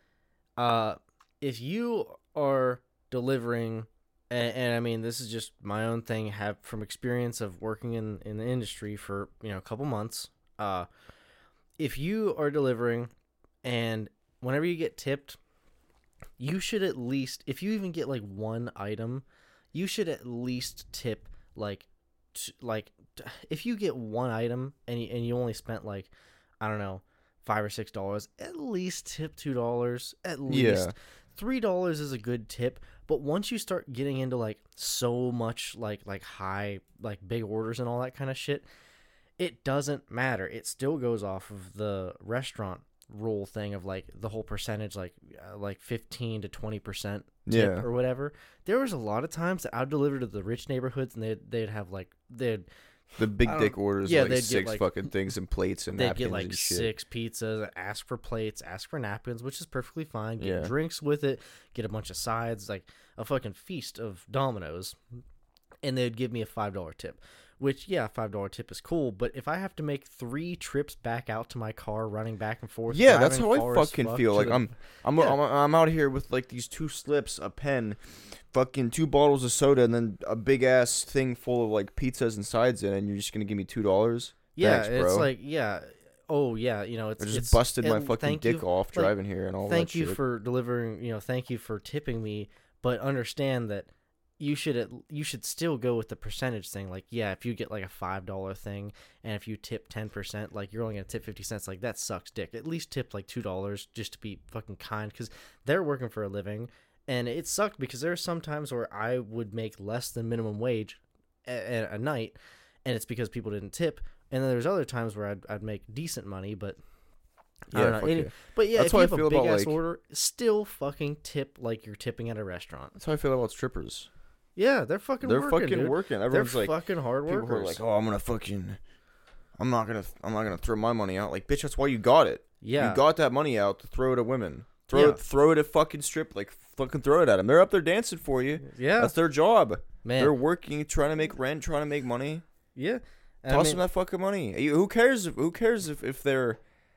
uh if you are delivering and, and i mean this is just my own thing have from experience of working in in the industry for you know a couple months uh if you are delivering and whenever you get tipped you should at least if you even get like one item you should at least tip like t- like t- if you get one item and you, and you only spent like i don't know 5 or 6 dollars at least tip 2 dollars at least Yeah. three dollars is a good tip but once you start getting into like so much like like high like big orders and all that kind of shit it doesn't matter it still goes off of the restaurant rule thing of like the whole percentage like uh, like 15 to 20 percent tip Yeah. or whatever there was a lot of times that i'd deliver to the rich neighborhoods and they'd, they'd have like they'd The big I don't- dick orders yeah, like they'd get, six like- fucking things and plates and they'd napkins get like and shit. six pizzas, ask for plates, ask for napkins, which is perfectly fine. Get Yeah. drinks with it, get a bunch of sides, like a fucking feast of Dominoes, and they'd give me a five dollar tip. Which yeah, five dollar tip is cool, but if I have to make three trips back out to my car, running back and forth, Yeah, that's driving how I far as fucking fuck feel. to Like the- I'm, I'm, Yeah. I'm, I'm out here with like these two slips, a pen, fucking two bottles of soda, and then a big ass thing full of like pizzas and sides in, it, and you're just gonna give me two dollars? yeah, Thanks, it's bro. like yeah, oh yeah, you know, it's I just it's- busted my and fucking thank you dick off like, driving here and all thank that you shit. for delivering you know thank you for tipping me but understand that you should at, you should still go with the percentage thing like yeah if you get like a five dollar thing and if you tip 10% like you're only gonna tip 50 cents like that sucks dick at least tip like two dollars just to be fucking kind because they're working for a living and it sucked because there are some times where i would make less than minimum wage a, a, a night and it's because people didn't tip and then there's other times where i'd, I'd make decent money but I Yeah, don't know. fuck Any- yeah. But yeah, That's if you how I have feel a big about, ass like- order, still fucking tip like you're tipping at a restaurant. That's how I feel about strippers. Yeah, they're fucking They're working, fucking dude. working. Everyone's they're like, fucking hard people workers. who are like, oh, I'm gonna fucking, I'm not gonna, I'm not gonna throw my money out. Like, bitch, that's why you got it. yeah, You got that money out to throw it at women. Throw Yeah. it, throw it at fucking strip. Like, fucking throw it at them. They're up there dancing for you. yeah, That's their job. man, They're working, trying to make rent, trying to make money. yeah. And I Toss mean- them that fucking money. You- Who cares? If, who cares if, if they're